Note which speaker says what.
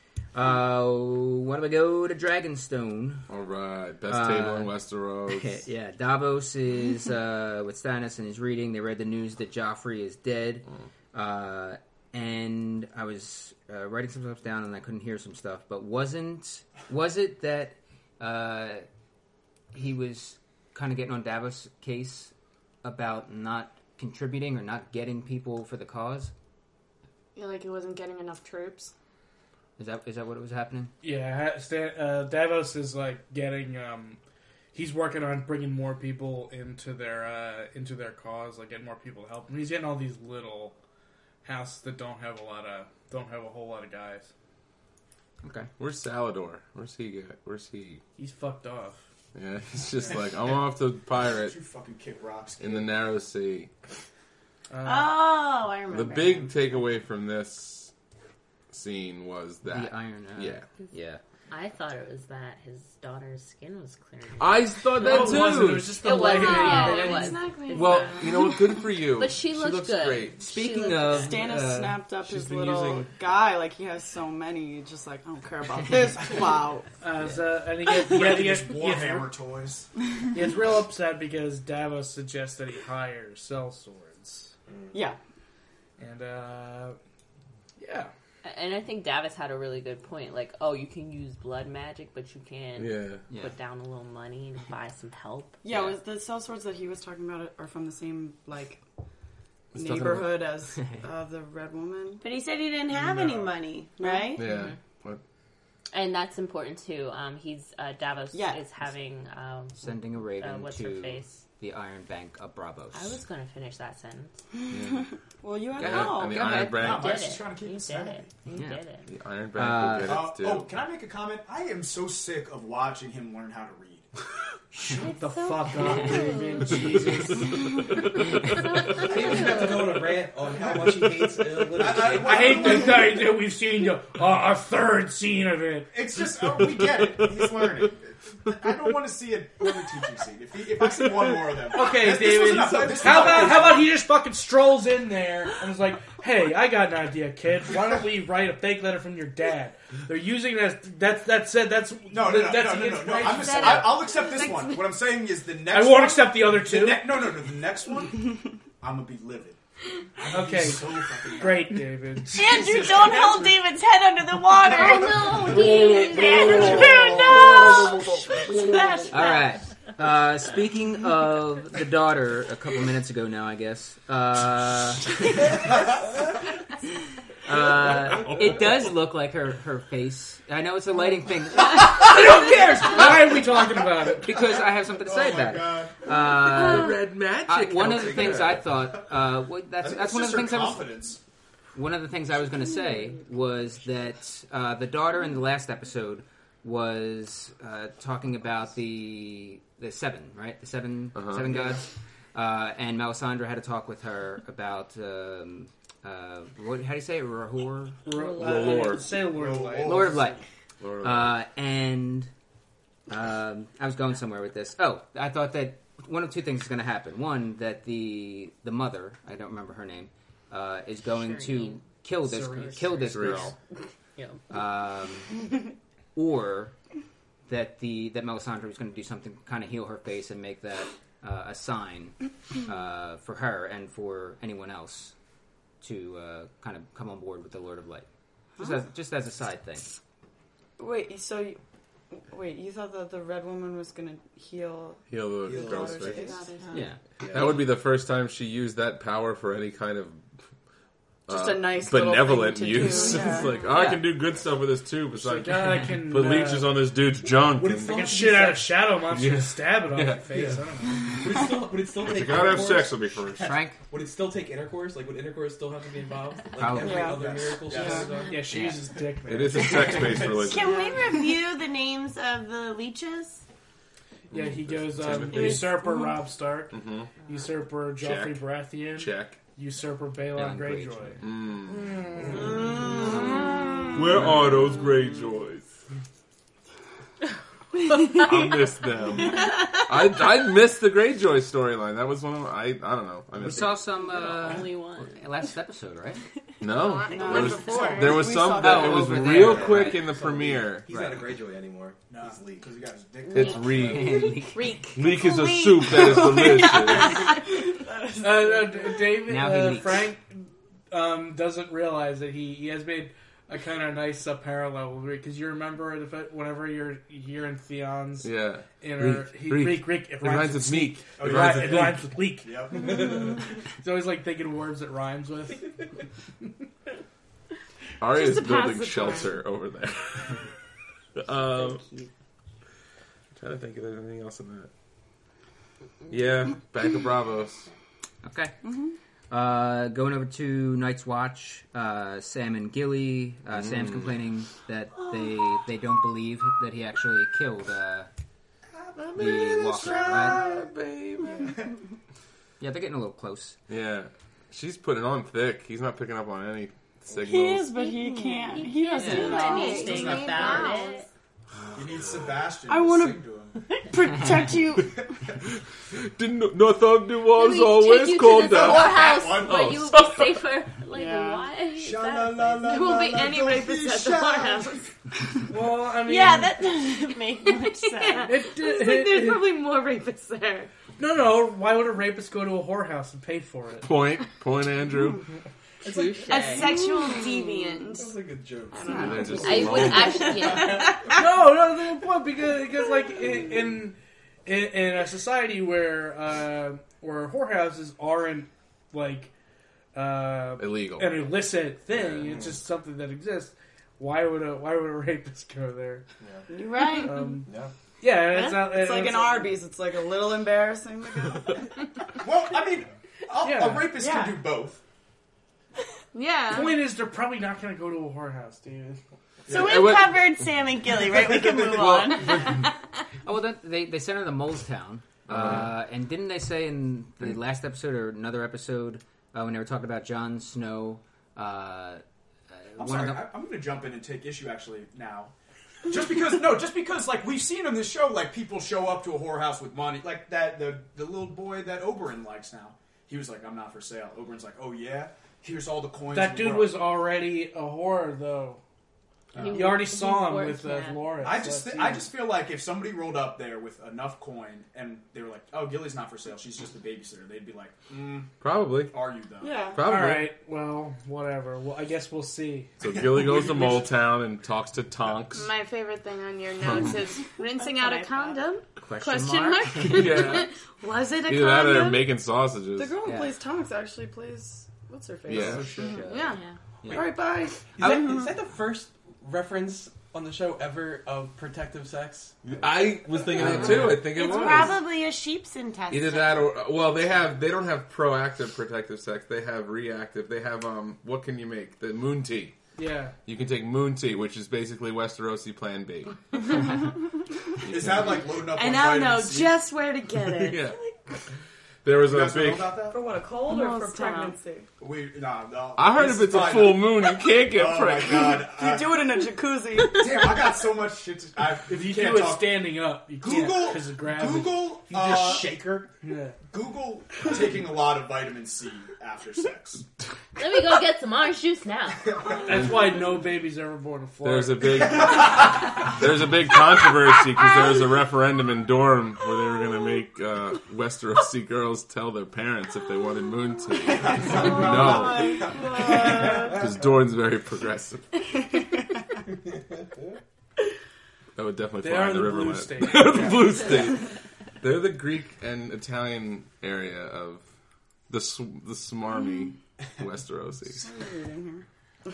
Speaker 1: Uh, why don't we go to Dragonstone?
Speaker 2: All right, best
Speaker 1: Uh,
Speaker 2: table in Westeros.
Speaker 1: yeah, Davos is uh, with Stannis and he's reading. They read the news that Joffrey is dead.
Speaker 2: Mm.
Speaker 1: Uh, and I was uh, writing some stuff down and I couldn't hear some stuff. But wasn't was it that uh, he was kind of getting on Davos' case about not contributing or not getting people for the cause?
Speaker 3: Yeah, like it wasn't getting enough troops.
Speaker 1: Is that is that what was happening?
Speaker 4: Yeah, ha- Stan, uh, Davos is like getting. Um, he's working on bringing more people into their uh, into their cause, like getting more people to help him. He's getting all these little houses that don't have a lot of don't have a whole lot of guys.
Speaker 1: Okay.
Speaker 2: Where's Salador? Where's he? At? Where's he?
Speaker 4: He's fucked off.
Speaker 2: Yeah, he's just like I'm off to pirate
Speaker 5: You fucking kick rocks.
Speaker 2: in the narrow sea.
Speaker 4: Uh,
Speaker 6: Oh, I remember.
Speaker 2: The big takeaway from this scene was that.
Speaker 1: The Iron. Uh,
Speaker 2: yeah,
Speaker 1: Yeah.
Speaker 7: I thought it was that his daughter's skin was clearing.
Speaker 2: I thought
Speaker 4: no,
Speaker 2: that
Speaker 4: it wasn't. It
Speaker 2: too.
Speaker 4: was just the
Speaker 7: it was.
Speaker 4: leg.
Speaker 8: Oh,
Speaker 7: Yeah, it was.
Speaker 3: Exactly.
Speaker 2: Well, you know what? Good for you.
Speaker 7: But she looks
Speaker 2: looks
Speaker 7: good.
Speaker 2: great.
Speaker 1: Speaking
Speaker 7: looked-
Speaker 1: of
Speaker 8: Stannis
Speaker 1: uh,
Speaker 8: snapped up
Speaker 2: she's
Speaker 8: his
Speaker 2: been
Speaker 8: little
Speaker 2: using-
Speaker 8: guy, like he has so many. You're just like, I don't care about this. wow.
Speaker 4: Uh, so, and he gets, he
Speaker 5: Yeah,
Speaker 4: gets, he
Speaker 5: they
Speaker 4: gets,
Speaker 5: just Warhammer toys.
Speaker 4: he gets real upset because Davos suggests that he hire sell swords,
Speaker 8: Yeah.
Speaker 4: and uh, yeah,
Speaker 7: And I think Davis had a really good point. Like, oh, you can use blood magic, but you can
Speaker 2: Yeah.
Speaker 1: Yeah.
Speaker 7: put down a little money and buy some help.
Speaker 8: Yeah, Was the cell swords that he was talking about are from the same, like,
Speaker 2: It's nothing
Speaker 8: neighborhood as uh, the Red Woman.
Speaker 6: But he said he didn't have any money, right?
Speaker 2: Yeah. But
Speaker 7: And that's important too. Um, he's uh, Davos
Speaker 8: Yeah.
Speaker 7: is having um,
Speaker 1: sending a
Speaker 7: uh,
Speaker 1: raven
Speaker 7: what's her
Speaker 1: to
Speaker 7: face?
Speaker 1: the Iron Bank of Bravos.
Speaker 7: I was gonna finish that sentence.
Speaker 8: Well, you had
Speaker 2: Yeah,
Speaker 8: it all.
Speaker 2: and the
Speaker 8: Go ahead.
Speaker 2: Iron Bank.
Speaker 5: I
Speaker 7: Did
Speaker 5: was just
Speaker 7: it.
Speaker 5: trying to keep
Speaker 7: You
Speaker 5: it
Speaker 7: did
Speaker 5: snappy.
Speaker 7: it. You
Speaker 1: Yeah.
Speaker 7: did it.
Speaker 2: The Iron Bank
Speaker 5: Uh,
Speaker 2: will get
Speaker 5: oh,
Speaker 2: its due.
Speaker 5: can I make a comment? I am so sick of watching him learn how to read.
Speaker 4: Shut the
Speaker 7: so
Speaker 4: fuck up, Raven. Jesus.
Speaker 9: I think we have to go on a rant on how much he hates illiteracy.
Speaker 4: I hate the fact that we've seen the, uh, a third scene of it.
Speaker 5: It's just oh, we get it. He's learning. I don't want to see a another teaching scene. If, he, if I see one more of them,
Speaker 4: Okay,
Speaker 5: This- this was
Speaker 4: David.
Speaker 5: enough. This
Speaker 4: how
Speaker 5: was
Speaker 4: about
Speaker 5: enough.
Speaker 4: how about he just fucking strolls in there and is like, "Hey, I got an idea, kid. Why don't we write a fake letter from your dad? They're using that. That's that's said. That's
Speaker 5: No, no, no,
Speaker 4: that's
Speaker 5: no,
Speaker 4: the
Speaker 5: no, no, no.
Speaker 4: inspiration.
Speaker 5: I'm just, I, I'll accept this one. What I'm saying is the next.
Speaker 4: I
Speaker 5: one,
Speaker 4: won't accept the other
Speaker 5: The
Speaker 4: two.
Speaker 5: ne- no, no, no. The next one, I'm gonna be livid. I'm gonna be
Speaker 4: Okay.
Speaker 5: so fucking
Speaker 4: Great, David.
Speaker 6: Andrew, don't hold David's head under the water.
Speaker 7: No, he-
Speaker 6: Andrew, no! Smash
Speaker 1: All right. Uh, speaking of the daughter, a couple minutes ago now, I guess. Uh, uh, it does look like her, her face. I know it's a lighting thing.
Speaker 4: Who cares? Why are we talking about it?
Speaker 1: because I have something to say about
Speaker 5: Oh God.
Speaker 1: it. Uh,
Speaker 2: Red magic.
Speaker 1: I- one of the
Speaker 2: helping
Speaker 1: things
Speaker 2: her.
Speaker 1: I thought uh, well, that's that's one of the things I was
Speaker 5: confidence.
Speaker 1: one of the things I was going to say was that uh, the daughter in the last episode was uh, talking about the the seven, right? The 7 seven gods. Uh, and Melisandre had a talk with her about um, uh, what? How do you say it? Rahor,
Speaker 2: Lord.
Speaker 4: uh, Say a word. like-
Speaker 1: Lord of Light.
Speaker 2: Lord of the Rings.
Speaker 1: Uh, and um, I was going somewhere with this. Oh, I thought that one of two things is going to happen. One, that the the mother, I don't remember her name, uh, is going to
Speaker 7: Shireen.
Speaker 1: kill this
Speaker 4: Cerise.
Speaker 1: kill this
Speaker 2: Cerise.
Speaker 1: girl,
Speaker 7: Yeah.
Speaker 1: um, or that the that Melisandre was going to do something to kind of heal her face and make that uh, a sign uh, for her and for anyone else to uh, kind of come on board with the Lord of Light. Just as just as a side thing.
Speaker 8: Wait, so you, wait, you thought that the Red Woman was gonna heal
Speaker 2: Heal the
Speaker 9: Heal
Speaker 2: girl's
Speaker 9: daughter's
Speaker 2: face.
Speaker 1: Yeah.
Speaker 2: That would be the first time she used that power for any kind of
Speaker 8: just
Speaker 2: uh,
Speaker 8: a nice little thing
Speaker 2: benevolent
Speaker 8: to do,
Speaker 2: use.
Speaker 8: yeah.
Speaker 2: it's like oh, I
Speaker 1: Yeah.
Speaker 2: can do good stuff with this too, but
Speaker 4: Like,
Speaker 2: like,
Speaker 4: ah, I can
Speaker 2: put
Speaker 4: uh,
Speaker 2: leeches on this dude's junk.
Speaker 9: Would it
Speaker 2: and-
Speaker 9: fuck-
Speaker 4: Get shit out of Shadow Monster and stab it on
Speaker 2: Yeah.
Speaker 4: your face. I don't know.
Speaker 9: Would it still, would it still
Speaker 2: You
Speaker 9: take
Speaker 2: gotta have
Speaker 9: intercourse?
Speaker 2: sex with me first.
Speaker 1: Frank?
Speaker 9: Would it still take intercourse? Like, would intercourse still have to be involved? Like
Speaker 1: Probably.
Speaker 9: every
Speaker 8: Yeah.
Speaker 9: other
Speaker 5: Yes.
Speaker 9: miracle she
Speaker 5: Yes.
Speaker 9: does?
Speaker 4: Yeah, she
Speaker 1: Yeah.
Speaker 4: uses dick. Man.
Speaker 2: It is a sex-based religion.
Speaker 6: Can we review the names of the leeches?
Speaker 4: Yeah, he goes um,
Speaker 2: Timothy. Mm-hmm.
Speaker 4: usurper Rob Stark, usurper
Speaker 2: Check.
Speaker 4: Joffrey Baratheon,
Speaker 2: Check. Mm.
Speaker 4: usurper
Speaker 1: Balon
Speaker 4: Balon Greyjoy.
Speaker 1: Greyjoy.
Speaker 2: Where are those Greyjoys? I miss them. I I missed the Greyjoy storyline. That was one of my, I I don't know. I
Speaker 1: We
Speaker 2: missed
Speaker 1: saw some uh,
Speaker 7: Only one.
Speaker 1: last episode, right?
Speaker 2: it. No,
Speaker 8: No,
Speaker 2: there was
Speaker 8: before.
Speaker 2: there was
Speaker 8: We saw
Speaker 2: some that
Speaker 1: that
Speaker 2: it was
Speaker 1: over there.
Speaker 2: real quick
Speaker 1: Right.
Speaker 2: in the premiere.
Speaker 9: He's not a Greyjoy anymore.
Speaker 5: Nah,
Speaker 9: He's Lee.
Speaker 5: because he got his dick.
Speaker 2: It's Reek.
Speaker 1: Reek.
Speaker 7: Reek.
Speaker 2: Leek is a
Speaker 6: Leek.
Speaker 2: soup that is delicious.
Speaker 4: Uh, uh, D- David
Speaker 1: Now he
Speaker 4: uh,
Speaker 1: leaks.
Speaker 4: Frank um, doesn't realize that he, he has made a kind of nice uh, parallel with because you remember the, fa- whenever you're here in Theon's
Speaker 2: yeah,
Speaker 4: inner
Speaker 2: Reek,
Speaker 4: he,
Speaker 2: Reek.
Speaker 4: Reek, Reek, it
Speaker 2: it
Speaker 4: rhymes with
Speaker 2: meek.
Speaker 4: it
Speaker 2: It
Speaker 4: rhymes,
Speaker 2: rhymes with
Speaker 4: it rhymes with leak.
Speaker 5: Yep.
Speaker 4: He's always like thinking words that rhymes with.
Speaker 2: Arya is
Speaker 3: Just to pass
Speaker 2: building
Speaker 3: the
Speaker 2: shelter over there. um, trying to think if there's anything else in that. Yeah, Bank of Bravos.
Speaker 1: Okay. Uh, going over to Night's Watch, uh, Sam and Gilly. Uh, Sam's
Speaker 2: Mm.
Speaker 1: complaining that
Speaker 6: Oh.
Speaker 1: they they don't believe that he actually killed uh, the walker. Right? Yeah, they're getting a little close.
Speaker 2: Yeah, she's putting on thick. He's not picking up on any signals.
Speaker 8: He is, but he can't. He doesn't
Speaker 7: do
Speaker 8: know.
Speaker 7: anything about it.
Speaker 5: You need Sebastian.
Speaker 8: I
Speaker 5: to
Speaker 8: wanna-
Speaker 5: sing to him.
Speaker 8: Protect you.
Speaker 2: Didn't Northampton was always
Speaker 7: you
Speaker 2: called
Speaker 7: to the
Speaker 2: down.
Speaker 7: storehouse,
Speaker 5: One-
Speaker 7: but
Speaker 2: oh,
Speaker 7: you will be safer. Like,
Speaker 8: Yeah.
Speaker 7: why? is
Speaker 5: Sha
Speaker 7: that
Speaker 5: la
Speaker 7: place?
Speaker 5: la la
Speaker 7: There will
Speaker 5: la
Speaker 7: be
Speaker 5: la
Speaker 7: any
Speaker 5: la
Speaker 7: rapists at the
Speaker 5: la.
Speaker 7: storehouse.
Speaker 4: Well, I mean,
Speaker 6: Yeah, that doesn't make much sense.
Speaker 4: it, did-
Speaker 3: It's like
Speaker 4: it-
Speaker 3: there's
Speaker 4: it-
Speaker 3: probably more rapists there.
Speaker 4: no, no. Why would a rapist go to a whorehouse and pay for it?
Speaker 2: Point, point, Andrew.
Speaker 7: Touche.
Speaker 6: A sexual
Speaker 3: Mm.
Speaker 6: deviant.
Speaker 5: That's like a joke.
Speaker 2: They're just
Speaker 7: I would
Speaker 2: lonely.
Speaker 7: actually, yeah.
Speaker 4: no, no, that's the point because because like in in, in, in a society where uh, where whorehouses aren't like uh,
Speaker 2: illegal.
Speaker 4: an illicit thing, it's just something that exists. Why would a why would a rapist go there?
Speaker 8: You're right.
Speaker 4: Um,
Speaker 5: Yeah.
Speaker 4: yeah, it's not.
Speaker 8: It's like an Arby's. It's like a little embarrassing to go.
Speaker 5: Well, I mean, a,
Speaker 4: Yeah.
Speaker 5: a rapist
Speaker 8: Yeah.
Speaker 5: can do both.
Speaker 4: The
Speaker 3: Yeah.
Speaker 4: point is, they're probably not going to go to a whorehouse, dude.
Speaker 6: So
Speaker 2: Yeah,
Speaker 6: we've
Speaker 2: what-
Speaker 6: covered Sam and Gilly, right? We can move on.
Speaker 1: Oh well, then they they sent her to Molestown, uh,
Speaker 2: Mm-hmm.
Speaker 1: and didn't they say in the last episode or another episode uh, when they were talking about Jon Snow? Uh, uh,
Speaker 5: I'm
Speaker 1: one of
Speaker 5: sorry.
Speaker 1: the-
Speaker 5: I, I'm going to jump in and take issue actually now. Just because no, just because like we've seen on this show, like people show up to a whorehouse with money, like that the the little boy that Oberon likes now. He was like, "I'm not for sale." Oberon's like, "Oh yeah, here's all the coins." in
Speaker 4: That
Speaker 5: the
Speaker 4: dude
Speaker 5: world."
Speaker 4: was already a whore, though. You already saw him with uh, Laura.
Speaker 5: I just th- I just feel like if somebody rolled up there with enough coin and they were like, "Oh, Gilly's not for sale. She's just a babysitter," they'd be like, mm,
Speaker 2: Probably.
Speaker 5: "Are you though?"
Speaker 8: Yeah.
Speaker 4: All
Speaker 2: Probably.
Speaker 4: right. Well, whatever. Well, I guess we'll see.
Speaker 2: So Gilly goes to Mole Town and talks to Tonks.
Speaker 3: My favorite thing on your notes is rinsing
Speaker 6: That's
Speaker 3: out
Speaker 6: what
Speaker 3: a
Speaker 6: I thought.
Speaker 3: condom?
Speaker 1: question,
Speaker 3: Question
Speaker 1: mark.
Speaker 3: mark?
Speaker 2: yeah.
Speaker 3: Was it a
Speaker 2: Either that or they're
Speaker 3: condom?
Speaker 2: making
Speaker 8: The
Speaker 2: sausages.
Speaker 8: girl who
Speaker 1: Yeah.
Speaker 8: plays Tonks actually plays what's her face?
Speaker 2: Yeah.
Speaker 3: yeah.
Speaker 8: All right, Mm-hmm. bye.
Speaker 9: Is that,
Speaker 2: Um,
Speaker 9: is that the first reference on the show ever of protective sex?
Speaker 2: I was thinking that too. I think it
Speaker 6: It's
Speaker 2: was.
Speaker 6: probably a sheep's intestine.
Speaker 2: Either that or well, they have they don't have proactive protective sex. They have reactive. They have um, what can you make? The moon tea.
Speaker 4: Yeah.
Speaker 2: You can take moon tea, which is basically Westerosi Plan B.
Speaker 5: Is that like loading up?
Speaker 3: And
Speaker 5: on
Speaker 3: I'll
Speaker 5: vitamin
Speaker 3: know
Speaker 5: C?
Speaker 3: just where to get it.
Speaker 2: yeah. There was
Speaker 5: You
Speaker 2: a
Speaker 5: guys know
Speaker 2: big.
Speaker 5: about that?
Speaker 8: For what, a cold or for
Speaker 3: Almost down.
Speaker 8: pregnancy?
Speaker 5: We, nah, no,
Speaker 2: I heard
Speaker 5: This
Speaker 2: if it's a
Speaker 5: fine.
Speaker 2: full moon, you can't get
Speaker 5: Oh my
Speaker 2: pregnant.
Speaker 5: god!
Speaker 8: You
Speaker 5: I-
Speaker 8: do it in a jacuzzi.
Speaker 5: damn, I got so much shit. To, I, if
Speaker 4: You
Speaker 5: you
Speaker 4: do
Speaker 5: can't
Speaker 4: it
Speaker 5: talk,
Speaker 4: standing up. You can't
Speaker 5: Google-
Speaker 4: 'cause of gravity.
Speaker 5: Google.
Speaker 4: You
Speaker 5: Uh,
Speaker 4: just shake her. Yeah.
Speaker 5: Google taking a lot of vitamin C after sex.
Speaker 7: Let me go get some orange juice now.
Speaker 4: That's why no baby's ever born in Florida.
Speaker 2: There's a big there's a big controversy because there was a referendum in Durham where they were going to make uh, Westerosi girls tell their parents if they wanted moon tea. no, because Durham's very progressive. That would definitely
Speaker 4: They
Speaker 2: fly
Speaker 4: are
Speaker 2: in the,
Speaker 4: the
Speaker 2: river.
Speaker 4: blue
Speaker 2: Lat-
Speaker 4: state.
Speaker 2: They're the blue state. They're the Greek and Italian area of the sw- the smarmy
Speaker 4: Mm.
Speaker 2: Westerosi.